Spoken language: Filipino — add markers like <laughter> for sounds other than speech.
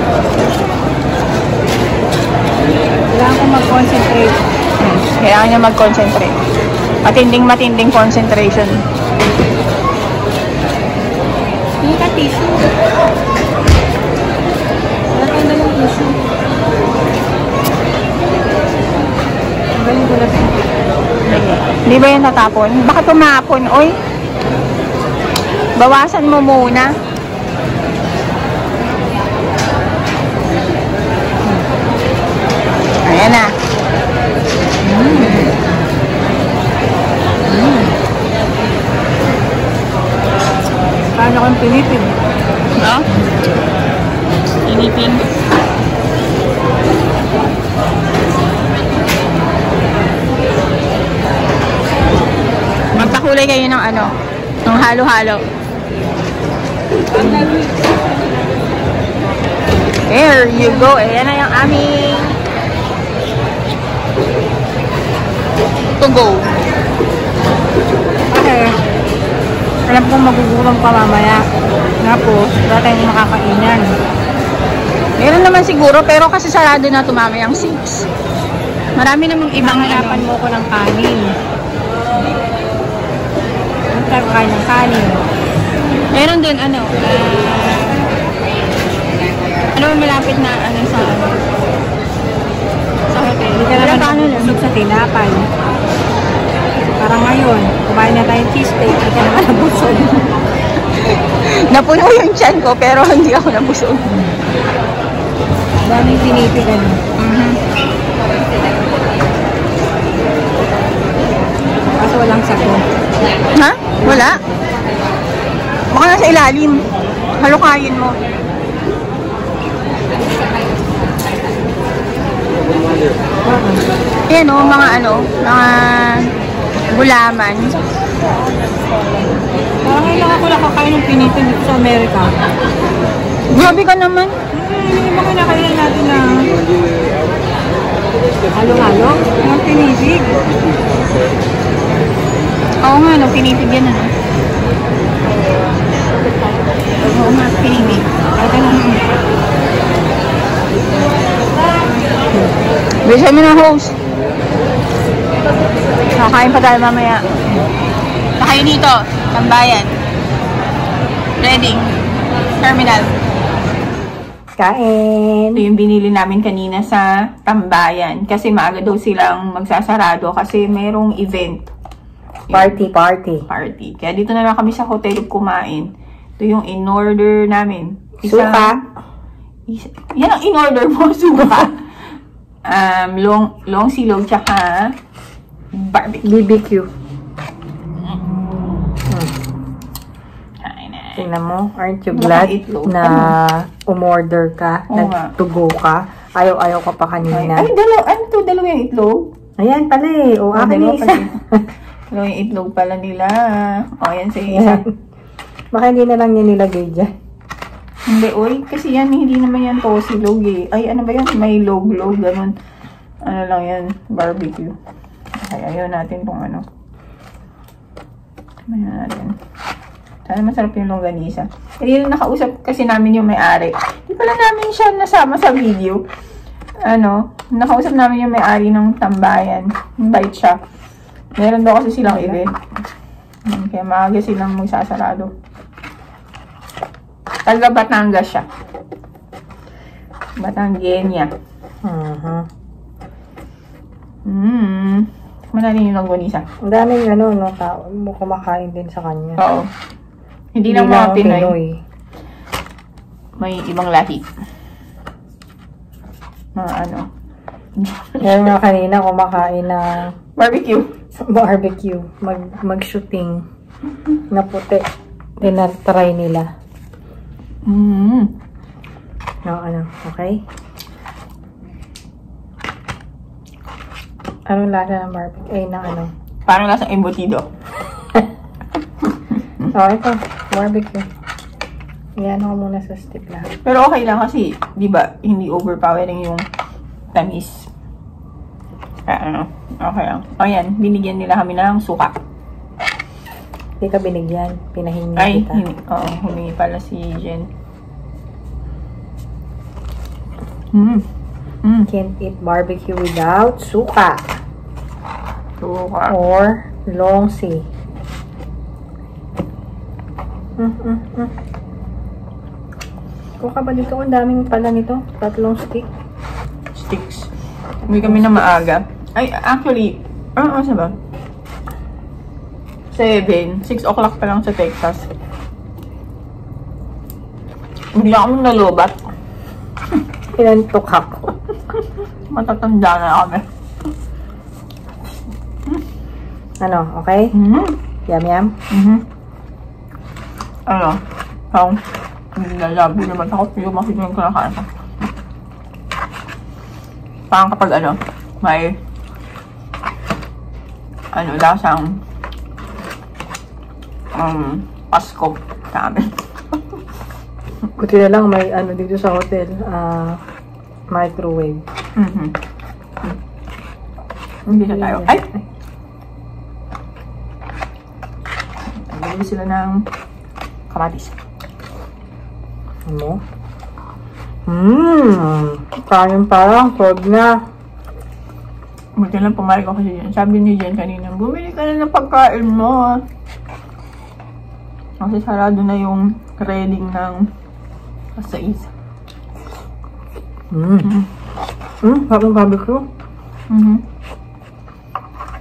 Kailangan ko mag-concentrate. Hmm, Kailangan niya mag-concentrate. Matinding matinding concentration. Hindi ka tissue. Wala tayong dalang tissue. Ang galing ko lang. Di ba yung tatapon? Baka tumapon, oy. Bawasan mo muna. Ayan na. Kang pinipin? No? Inipin. Magpakulay kayo ng ano, ng halo-halo. There you go. Ayan na yung aming to go. Alam kong magugulang pa mamaya. Tapos, wala tayong makakainan. Meron naman siguro, pero kasi sarado na tumamay ang 6. Marami namang ibang Hanapan ano. mo ko ng kanin. Ano tayo kain ng kanin? Meron din ano, ah, ano malapit na ano sa ano, sa hotel. Hindi ka naman ano sa tinapay. Parang ngayon, kumain na tayong cheesesteak, hindi ka naman nabusog. <laughs> Napuno yung tiyan ko, pero hindi ako nabusog. Daming pinipig ano. Mhm. Kaso walang sago. Ha? Wala? Baka nasa ilalim. Halukayin mo. Yan o, mga ano, mga gulaman. Parang ngayon lang ako nakakain ng pinipig dito sa Amerika. Grabe ka naman. Hmm, na. Halo-halo? Ang tinisig. Oo nga, no, pinipig yan, ano? Oo nga, pinipig. Ito na. Bisa mo ng host. Kakain pa tayo mamaya. Kakain dito, tambayan. Ready. Terminal. Kain. Ito yung binili namin kanina sa tambayan. Kasi maaga daw silang magsasarado kasi merong event. Party, party. Party. Kaya dito na lang kami sa hotel kumain. Ito yung in-order namin. Suka. Isa, yan ang in-order mo, <laughs> suka. um, long, long silog, tsaka barbecue. BBQ. Kain na. Tingnan mo, aren't you glad na umorder ka, Oo nga. nagtugo ka? Ayaw-ayaw ka pa Ay, kanina. ay dalaw, ano to? Dalawa yung itlog? Ayan pala eh. O, Ah, akin yung isa. pala. <laughs> Dalawa yung itlog pala nila. O, yan sa isa. Baka hindi na lang niya nilagay dyan. Hindi, oy. Kasi yan, hindi naman yan tosilog eh. Ay, ano ba yan? May log-log, ganun. Ano lang yan, barbecue. Okay, ayaw natin tong ano. Ayaw natin. Sana masarap yung longganisa. Hindi na nakausap kasi namin yung may-ari. Hindi pala namin siya nasama sa video. Ano, nakausap namin yung may-ari ng tambayan. Invite siya. Meron daw kasi silang event. Hmm, Kaya maaga silang magsasarado. Taga Batangas siya. Batanggenya. Mhm. Mm. Manali yung longganisa. Ang daming ano, no, tao mo kumakain din sa kanya. Oo. Hindi lang mga lang Pinoy. May ibang lahi. Mga ano. Meron nga kanina kumakain ng Barbecue. barbecue, mag, mag-shooting na puti. Tinatry nila. Mm. No, ano, okay? Anong lasa ng barbecue? Ay, ng ano? Parang lasang embutido. <laughs> Oh, ito. Barbecue. Iyan ako muna sa stick lahat. Pero okay lang kasi, di ba, hindi overpowering yung tamis. Kaya ano, okay lang. O yan, binigyan nila kami ng suka. Hindi ka binigyan. Pinahingi Ay, kita. hindi. Oo, humingi pala si Jen. Mm. Mm. Can't eat barbecue without suka Suka. or longsi. Mm, mm, mm. Kuha ka ba dito? Ang daming pala nito. Tatlong stick. Sticks. Uwi kami na maaga. Ay, actually, ano uh, ba? 7. 6 o'clock pa lang sa Texas. Hindi ako nalobat. Pinantok ako. <laughs> Matatanda na kami. Ano, okay? Mm-hmm. Yum, yum. Mm-hmm. Ano? Ang nilalabi naman ako pero makikita yung kinakain ko. Parang kapag ano, may ano, lasang um, Pasko sa amin. <laughs> Buti na lang may ano dito sa hotel. ah microwave. Mhm. Hindi na tayo. Ay! Bili sila ng kamatis. Ano? Mmm. Kanin parang. Solve na. Buti lang pumayag ako kasi Jen. Sabi ni Jen kanina, bumili ka na ng pagkain mo. Kasi sarado na yung reading ng kasais. Mmm. Mmm. Sarap ng barbecue. Mhm.